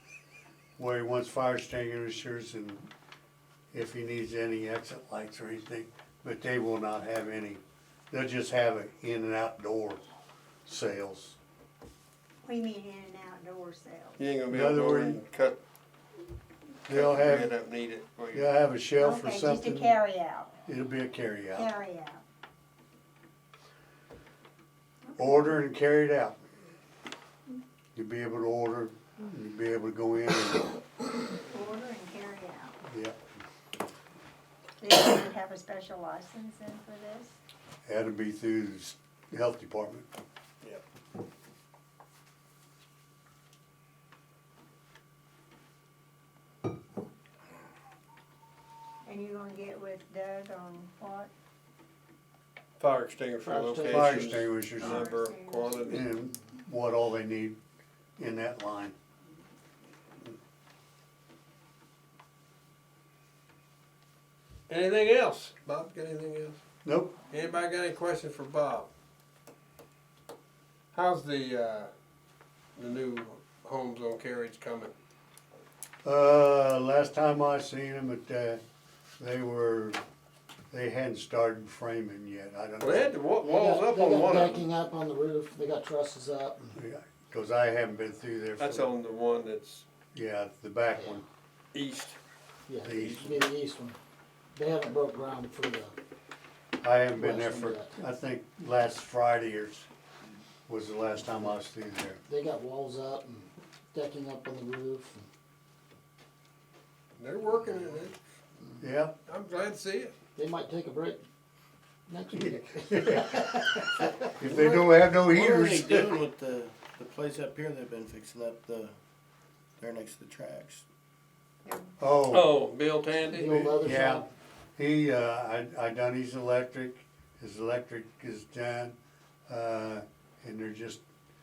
where he wants fire extinguishers and if he needs any exit lights or anything, but they will not have any. They'll just have it in and outdoor sales. We mean in an outdoor sale. You ain't gonna be In able to other go words, and cut, They'll cut the red have, up, need it. will you? they'll have a shelf or Okay, just a something. carry out, It'll be a carryout. carry out. Order and carry it out. You'll be able to order, you'll be able to go in and, Order and carry out. yeah, They would have a special license in for this? that'll be through the s- health department. And you gonna get with Doug on what? Fire extinguisher Fire locations. Fire extinguishers. Number, Fire quantity. and what all they need in that line. Anything else? Bob, got anything else? Nope, Anybody got any questions for Bob? How's the, uh, the new homes on carriage coming? uh, last time I seen them, at uh, they were, they hadn't started framing yet, I don't Well, they had know. the wa- They walls got- up on one They got of them. decking up on the roof, they got trusses up. Yeah, Cause I haven't been through there. That's for- on the one that's Yeah, the back one, east. Yeah, The east it'd be the east one. They haven't broke ground for the, I haven't been there Last one for, yet. I think last Friday or s- was the last time I was through there. they got walls up and decking up on the roof. They're working in it. Yeah, I'm glad to see it. They might take a break next week. if they don't have no What are they heaters. doing with the, the place up here they've been fixing up the, there next to the tracks? Oh, Oh, Bill Tandy? The old leather yeah. shop. He, uh, I, I done his electric, his electric is done, uh, and they're just